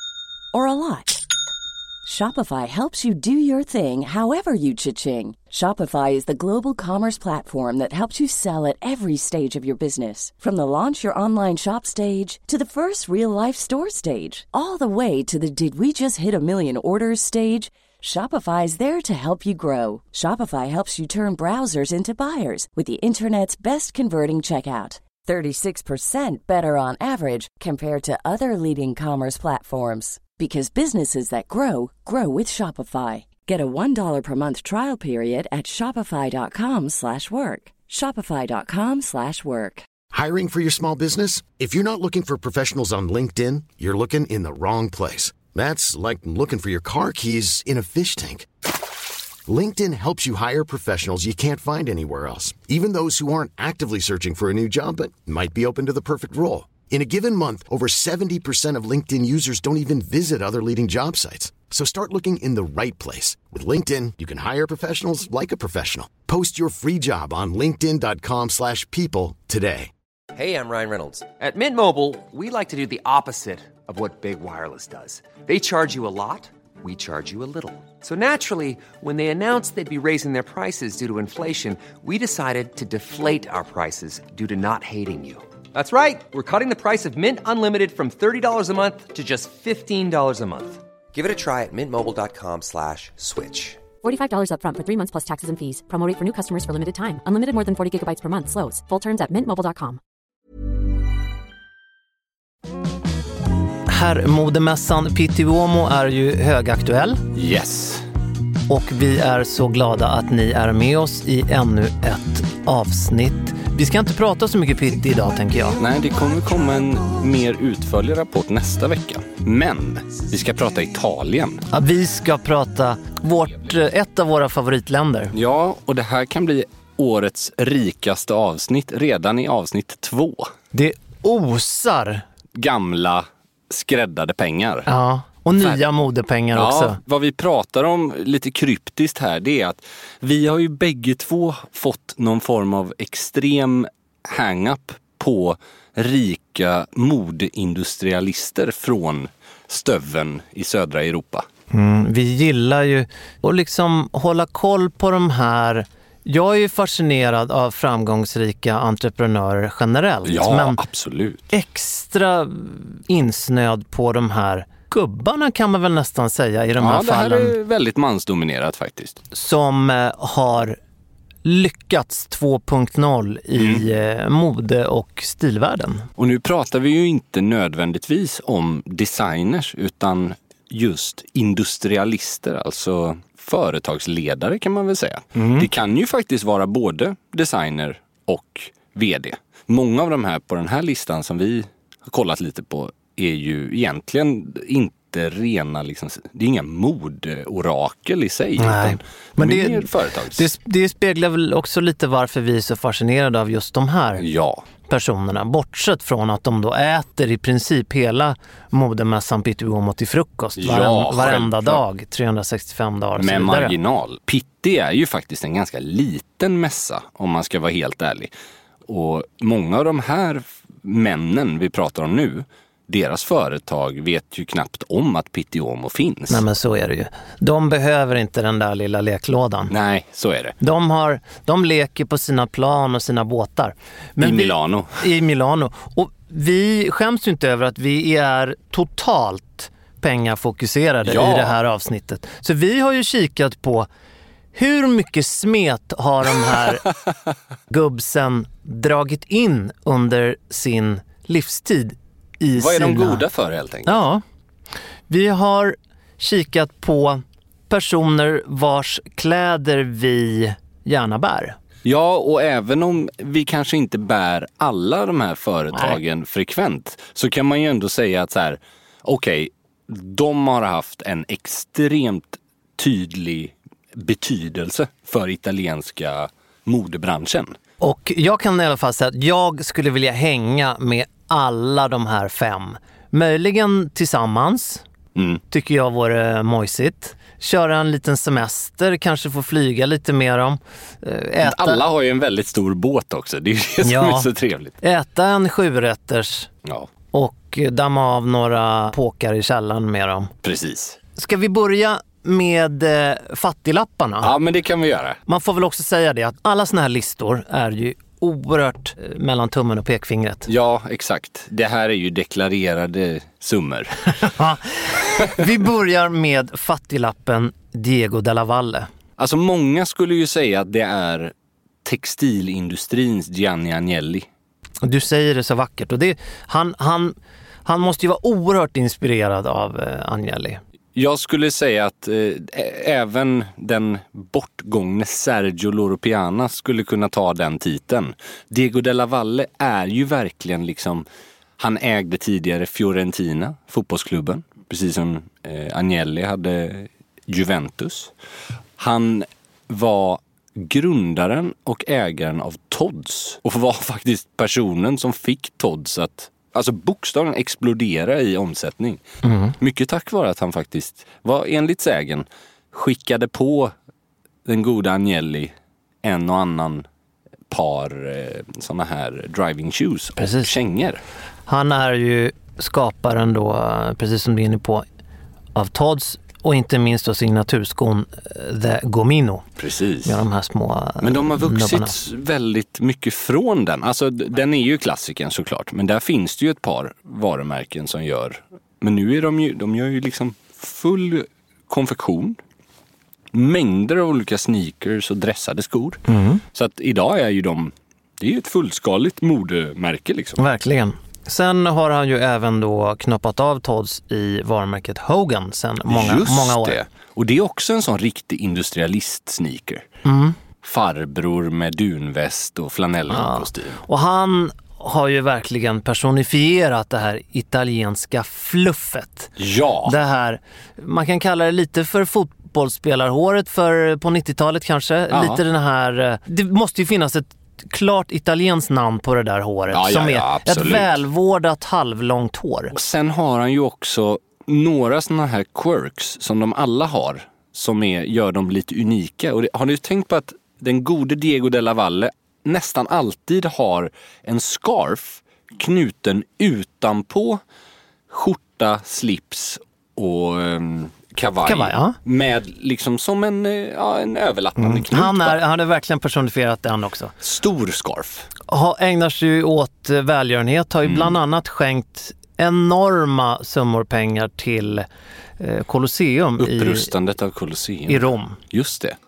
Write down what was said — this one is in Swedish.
or a lot? Shopify helps you do your thing however you cha-ching. Shopify is the global commerce platform that helps you sell at every stage of your business. From the launch your online shop stage to the first real life store stage, all the way to the did we just hit a million orders stage. Shopify is there to help you grow. Shopify helps you turn browsers into buyers with the internet's best converting checkout. 36% better on average compared to other leading commerce platforms because businesses that grow grow with Shopify. Get a $1 per month trial period at shopify.com/work. shopify.com/work. Hiring for your small business? If you're not looking for professionals on LinkedIn, you're looking in the wrong place. That's like looking for your car keys in a fish tank. LinkedIn helps you hire professionals you can't find anywhere else, even those who aren't actively searching for a new job but might be open to the perfect role. In a given month, over 70% of LinkedIn users don't even visit other leading job sites. So start looking in the right place. With LinkedIn, you can hire professionals like a professional. Post your free job on linkedin.com slash people today. Hey, I'm Ryan Reynolds. At Mint Mobile, we like to do the opposite of what Big Wireless does. They charge you a lot, we charge you a little. So naturally, when they announced they'd be raising their prices due to inflation, we decided to deflate our prices due to not hating you. That's right. We're cutting the price of Mint Unlimited from $30 a month to just $15 a month. Give it a try at mintmobile.com slash switch. $45 upfront for three months plus taxes and fees. Promote for new customers for limited time. Unlimited more than 40 gigabytes per month. Slows. Full terms at mintmobile.com. Herrmodemässan Pitti Uomo är ju högaktuell Yes. och vi är så glada att ni är med oss i ännu ett avsnitt. Vi ska inte prata så mycket Pitti idag tänker jag. Nej, det kommer komma en mer utförlig rapport nästa vecka. Men vi ska prata Italien. Ja, vi ska prata vårt, eh, ett av våra favoritländer. Ja, och det här kan bli årets rikaste avsnitt redan i avsnitt två. Det osar. Gamla skräddade pengar. Ja. Och nya modepengar också. Ja, vad vi pratar om lite kryptiskt här det är att vi har ju bägge två fått någon form av extrem hang-up på rika modeindustrialister från stöven i södra Europa. Mm, vi gillar ju att liksom hålla koll på de här jag är ju fascinerad av framgångsrika entreprenörer generellt. Ja, men absolut. extra insnöad på de här gubbarna kan man väl nästan säga i de här Ja, det här fallen. är väldigt mansdominerat faktiskt. Som eh, har lyckats 2.0 i Mm. eh, mode och stilvärlden. Och nu pratar vi ju inte nödvändigtvis om designers utan just industrialister, alltså företagsledare kan man väl säga. Det kan ju faktiskt vara både designer och VD. Många av de här på den här listan som vi har kollat lite på är ju egentligen inte rena, liksom, det är inga modeorakel i sig. Nej, men det- företags... Det, det speglar väl också lite varför vi är så fascinerade av just de här Ja, personerna. Bortsett från att de då äter i princip hela modemässan Pitti Uomo till frukost Ja, varen, varenda dag, 365 dagar med marginal. Pitti är ju faktiskt en ganska liten mässa om man ska vara helt ärlig. Och många av de här männen vi pratar om nu, deras företag vet ju knappt om att Pitti Uomo finns. Nej men så är det ju. De behöver inte den där lilla leklådan. Nej, så är det. De, har, de leker på sina plan och sina båtar. Men I vi- Milano. I Milano. Och vi skäms ju inte över att vi är totalt pengafokuserade Ja. i det här avsnittet. Så vi har ju kikat på hur mycket smet har de här gubbsen dragit in under sin livstid i Vad är de sina... goda för helt enkelt? Ja. Vi har kikat på personer vars kläder vi gärna bär. Ja, och även om vi kanske inte bär alla de här företagen frekvent så kan man ju ändå säga att så här, okej, de har haft en extremt tydlig betydelse för italienska modebranschen. Och jag kan i alla fall säga att jag skulle vilja hänga med alla de här fem. Möjligen tillsammans, Mm. tycker jag vore mojsigt. Köra en liten semester, kanske få flyga lite med dem. Eh, Äta, Alla har ju en väldigt stor båt också, det är ju det som Ja. är så trevligt. äta en sjurätters Ja. och och damma av några påkar i källaren med dem. Precis. Ska vi börja med eh, fattiglapparna? Ja, men det kan vi göra. Man får väl också säga det att alla såna här listor är ju oerhört eh, mellan tummen och pekfingret. Ja, exakt. Det här är ju deklarerade summor. Vi börjar med fattiglappen Diego de la Valle. Alltså många skulle ju säga att det är textilindustrins Gianni Agnelli. Du säger det så vackert och det, han, han, han måste ju vara oerhört inspirerad av eh, Agnelli. Jag skulle säga att eh, även den bortgångne Sergio Loro Piana skulle kunna ta den titeln. Diego de la Valle är ju verkligen liksom, han ägde tidigare Fiorentina, fotbollsklubben, precis som eh, Agnelli hade Juventus. Han var grundaren och ägaren av Todds och var faktiskt personen som fick Todds att alltså bokstavligen explodera i omsättning. Mycket tack vare att han faktiskt var enligt sägen skickade på den goda Agnelli en och annan par eh, såna här driving shoes och Precis. kängor. Han är ju skaparen då, precis som du är inne på, av Todds och inte minst då signaturskon eh, The Gomino Precis. med de här små eh, Men de har vuxit nubbarna. väldigt mycket från den. Alltså den är ju klassikern såklart. Men där finns det ju ett par varumärken som gör. Men nu är de ju, de gör ju liksom full konfektion. Mängder av olika sneakers och dressade skor. Mm. Så att idag är ju de, det är ju ett fullskaligt modemärke liksom. Verkligen. Sen har han ju även då knoppat av Todds i varumärket Hogan sen många, Just många år. det. Och det är också en sån riktig industrialist-sneaker. Mm. Farbror med dunväst och flanellkostym. Och han har ju verkligen personifierat det här italienska fluffet. Ja! Det här, man kan kalla det lite för fotbollsspelarhåret för, på 90-talet kanske. Ja. Lite den här, eh, det måste ju finnas ett klart italienskt namn på det där håret Ja, ja, som är ja, ett absolut. välvårdat halvlångt hår. Och sen har han ju också några sådana här quirks som de alla har. Som är, gör dem lite unika. Och det, har ni tänkt på att den gode Diego de la Valle nästan alltid har en scarf knuten utanpå skjorta, slips och um, kavaj. Kavaj, ja. Med liksom som en, eh, ja, en överlappande knut. Han, är, han har verkligen personifierat den också. Stor scarf. Ha, ägnar sig ju åt eh, välgörenhet, har ju bland annat skänkt enorma summor pengar till eh, Colosseum i, Upprustandet av Colosseum. i Rom. Just det.